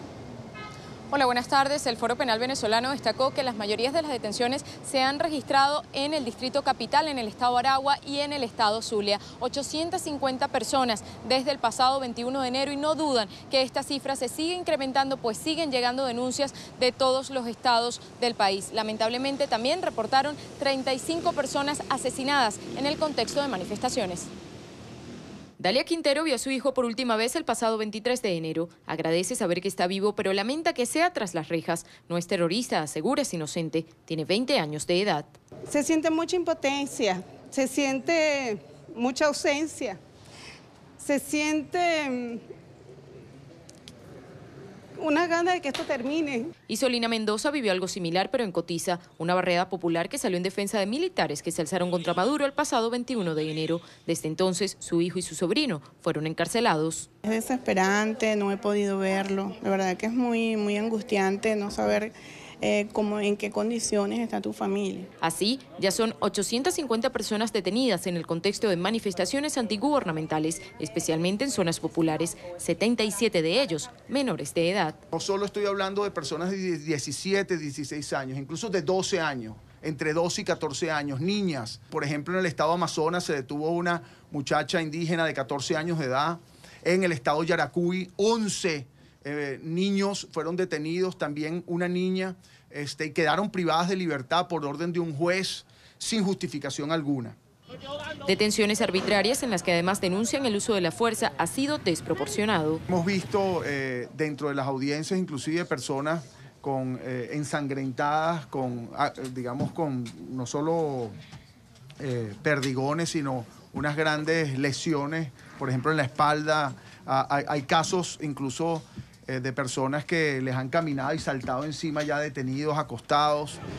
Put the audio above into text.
Hola, buenas tardes. El Foro Penal Venezolano destacó que las mayorías de las detenciones se han registrado en el Distrito Capital, en el Estado Aragua y en el Estado Zulia. 850 personas desde el pasado 21 de enero y no dudan que esta cifra se sigue incrementando, pues siguen llegando denuncias de todos los estados del país. Lamentablemente también reportaron 35 personas asesinadas en el contexto de manifestaciones. Dalia Quintero vio a su hijo por última vez el pasado 23 de enero. Agradece saber que está vivo, pero lamenta que sea tras las rejas. No es terrorista, asegura es inocente. Tiene 20 años de edad. Se siente mucha impotencia, se siente mucha ausencia, se siente mm, una gana de que esto termine. Isolina Mendoza vivió algo similar, pero en Cotiza, una barrera popular que salió en defensa de militares que se alzaron contra Maduro el pasado 21 de enero. Desde entonces, su hijo y su sobrino fueron encarcelados. Es desesperante, no he podido verlo. La verdad que es muy, muy angustiante no saber eh, en qué condiciones está tu familia. Así, ya son 850 personas detenidas en el contexto de manifestaciones antigubernamentales, especialmente en zonas populares, 77 de ellos menores de edad. No solo estoy hablando de personas de 17, 16 años, incluso de 12 años entre 12 y 14 años, niñas. Por ejemplo, en el estado Amazonas se detuvo una muchacha indígena de 14 años de edad. En el estado Yaracuy, 11 eh, niños fueron detenidos, también una niña, este, y quedaron privadas de libertad por orden de un juez sin justificación alguna. Detenciones arbitrarias en las que además denuncian el uso de la fuerza ha sido desproporcionado. Hemos visto eh, dentro de las audiencias inclusive personas con eh, ensangrentadas, con, ah, digamos, con no solo perdigones, sino unas grandes lesiones, por ejemplo en la espalda. Ah, hay, casos incluso eh, de personas que les han caminado y saltado encima ya detenidos, acostados.